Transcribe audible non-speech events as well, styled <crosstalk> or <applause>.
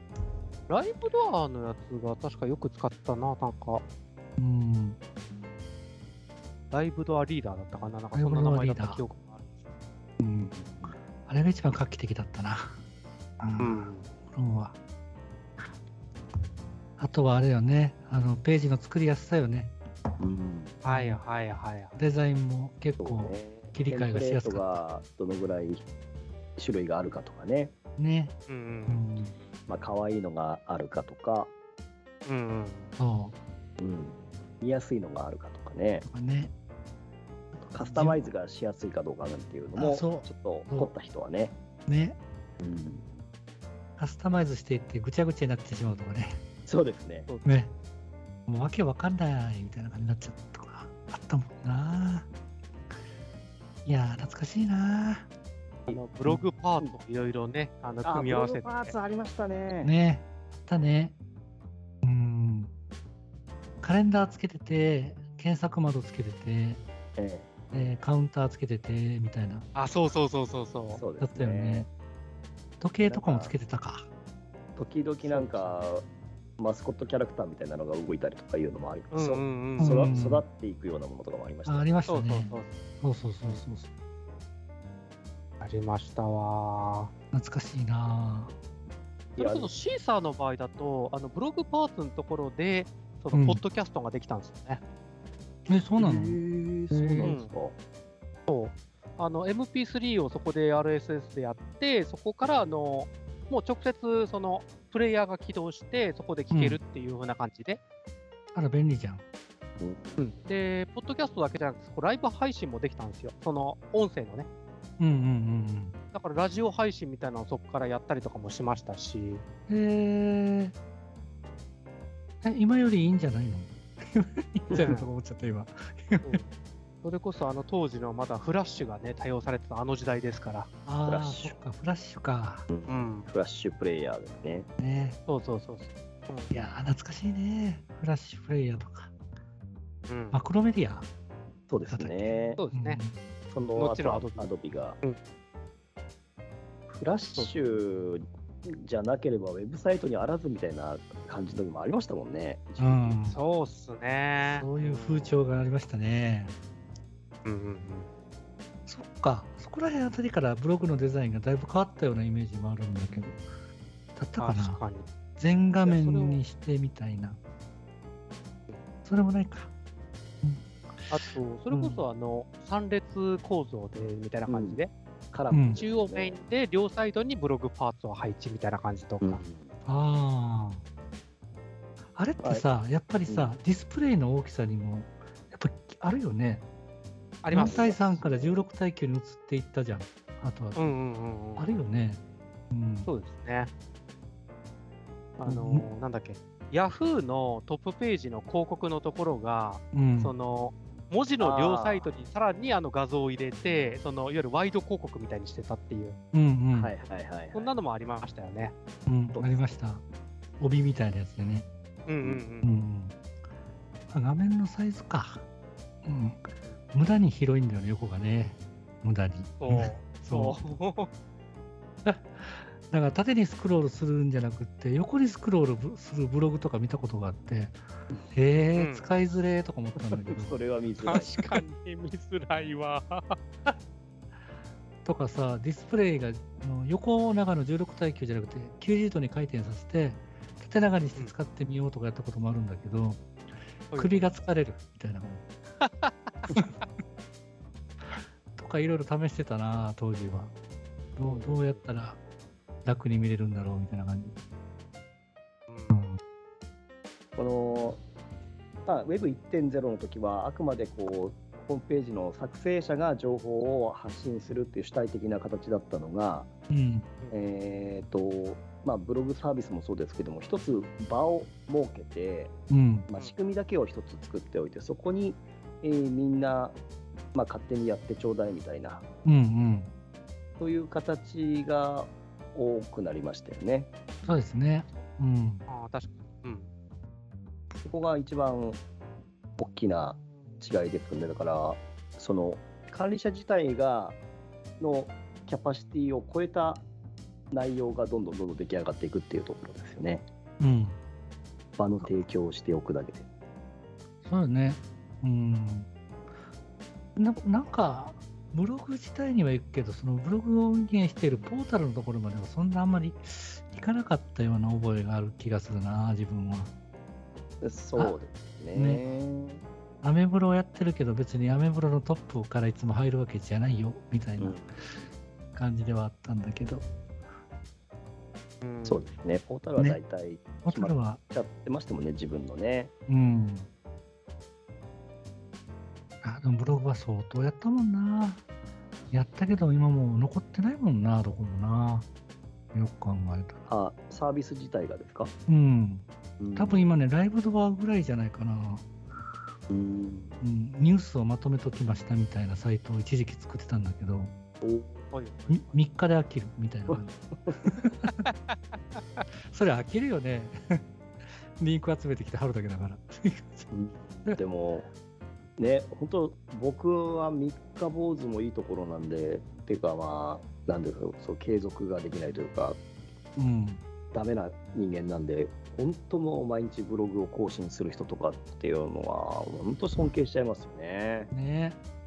ライブドアのやつが確かよく使ったななんかうんライブドアリーダーだったかななんかライそんブドなア名前だったリーダー記憶があるあれが一番画期的だったなうんうんフロンは。あとはあれよね、あのページの作りやすさよね。うんはいはいはいはいデザインも結そう構ね切り替えがしやすテンプレートかがどのぐらい種類があるかとかね、ね。うんうん、まあ可愛いのがあるかとか、うんうんうんそうん見やすいのがあるかとかねう、とかね。カスタマイズがしやすいかどうかなんていうのも、あちょそっうと凝った人はね。ね。うんカスタマイズしていってぐちゃぐちゃになってしまうとかね。そうですね。ね。もうわけわかんないみたいな感じになっちゃったとか、あったもんな。いやー、懐かしいな。あのブログパートいろいろね、あの組み合わせて、ブログパーツありましたね。ね。あったね。うん。カレンダーつけてて、検索窓つけてて、ええーカウンターつけててみたいなあ、そうそうそうそうそえう。そうでだっすたよねね。時計とかもつけてたか時々なんかマスコットキャラクターみたいなのが動いたりとかいうのもあり、うんうんうそん。う育育っていくようなものとかもありましたねあありましそたうそうねそう。そうそうそうそうそうありましたわ。懐かしいなぁそいれやこそシーサーの場合だと、あのブログパーツのところで、そうんのポッドキャストができたんですよね。えそうなの、へえそうなんですか。あの MP3 をそこで RSS でやって、そこからあのもう直接そのプレイヤーが起動して、そこで聞けるっていう風な感じで、あら便利じゃんで、ポッドキャストだけじゃなくて、こうライブ配信もできたんですよ。その音声のね。うんうんだからラジオ配信みたいなのをそこからやったりとかもしました <laughs> し、うんうんへええ今よりいいんじゃないのいいんじゃないのとか思っちゃった今それこそあの当時のまだフラッシュがね、多用されてたあの時代ですから。あフラあッそシュっかフラッシュかうん。フラッシュプレイヤーですね。ねそうそうそういやー懐かしいねフラッシュプレイヤーとかそう。うんマクロメディアそうですね。そうですね。そのもちろん後アドビが。うんフラッシュじゃなければウェブサイトにあらずみたいな感じの時もありましたもんね。うん、そうっすね。そういう風潮がありましたね。うんうんうん。そっか、そこら辺あたりからブログのデザインがだいぶ変わったようなイメージもあるんだけど、だったか確なかに。全画いやそれを面にしてみたいな。それもないか。あと、それこそあの、三列構造でみたいな感じで、カラうーん中央メインで両サイドにブログパーツを配置みたいな感じとか。うんああ。あれってさ、やっぱりさ、ディスプレイの大きさにも、やっぱりあるよね。あります。 4対3から16対9に移っていったじゃん。あとは、うんうんうんうん。あるよね。うん。そうですね。あうの、なんだっけ。ヤフーのトップページの広告のところが、うんその、文字の両サイドにさらにあの画像を入れて、そのいわゆるワイド広告みたいにしてたっていう、うんうん。はいはいはいはい。そんなのもありましたよね。うん、ありました。帯みたいなやつでね。うんううんんあ画面のサイズか。うん。無駄に広いんだよね、横がね。無駄に。うん。そう。そそう。う。だから縦にスクロールするんじゃなくって、横にスクロールするブログとか見たことがあって、へえ、うん使いづれーとか思ったんだけそ <laughs> ど、れは見づら <laughs> い。確かに見づらいわ。とかさ、ディスプレイがあの横長の16対9じゃなくて、90度に回転させて、縦長にして使ってみようとかやったこともあるんだけど、首が疲れるみたいな。 <laughs> とかいろいろ試してたな当時はどう。どうやったら楽に見れるんだろうみたいな感じ。この、まあ、Web1.0 の時はあくまでこうホームページの作成者が情報を発信するっていう主体的な形だったのが、うんえーとまあ、ブログサービスもそうですけども一つ場を設けて、うんまあ、うん仕組みだけを一つ作っておいてそこに、えーみんな、まあ、勝手にやってちょうだいみたいなうんうん。そういう形が多くなりましたよね。そうですね。うんああ、確かに。うん。そこが一番大きな違いですよね。だから、その管理者自体がのキャパシティを超えた内容がどんどんどんどん出来上がっていくっていうところですよね。うん。場の提供をしておくだけで。そうだね。うん。ななんかブログ自体には行くけどそのブログを運営しているポータルのところまではそんなあんまり行かなかったような覚えがある気がするな自分は。そうですね。アメブロをやってるけど別にアメブロのトップからいつも入るわけじゃないよみたいうんな感じではあったんだけど、そうですね。ポータルはね大体ホタルはやってましたもんね、自分のね。うんあでもブログは相当やったもんなやったけど今もう残ってないもんなどこもなよく考えたらあ、サービス自体がですかうんうん多分今ねライブドアぐらいじゃないかな、うんうん、ニュースをまとめときましたみたいなサイトを一時期作ってたんだけどはいみ3日で飽きるみたいな感じそれ飽きるよねリンク集めてきて貼るだけだからでも、ね、本当、僕は三日坊主もいいところなんで、てかまあ、なんでしょう、そう継続ができないというか、うんダメな人間なんで、本当もう毎日ブログを更新する人とかっていうのは、本当尊敬しちゃいますよね。ね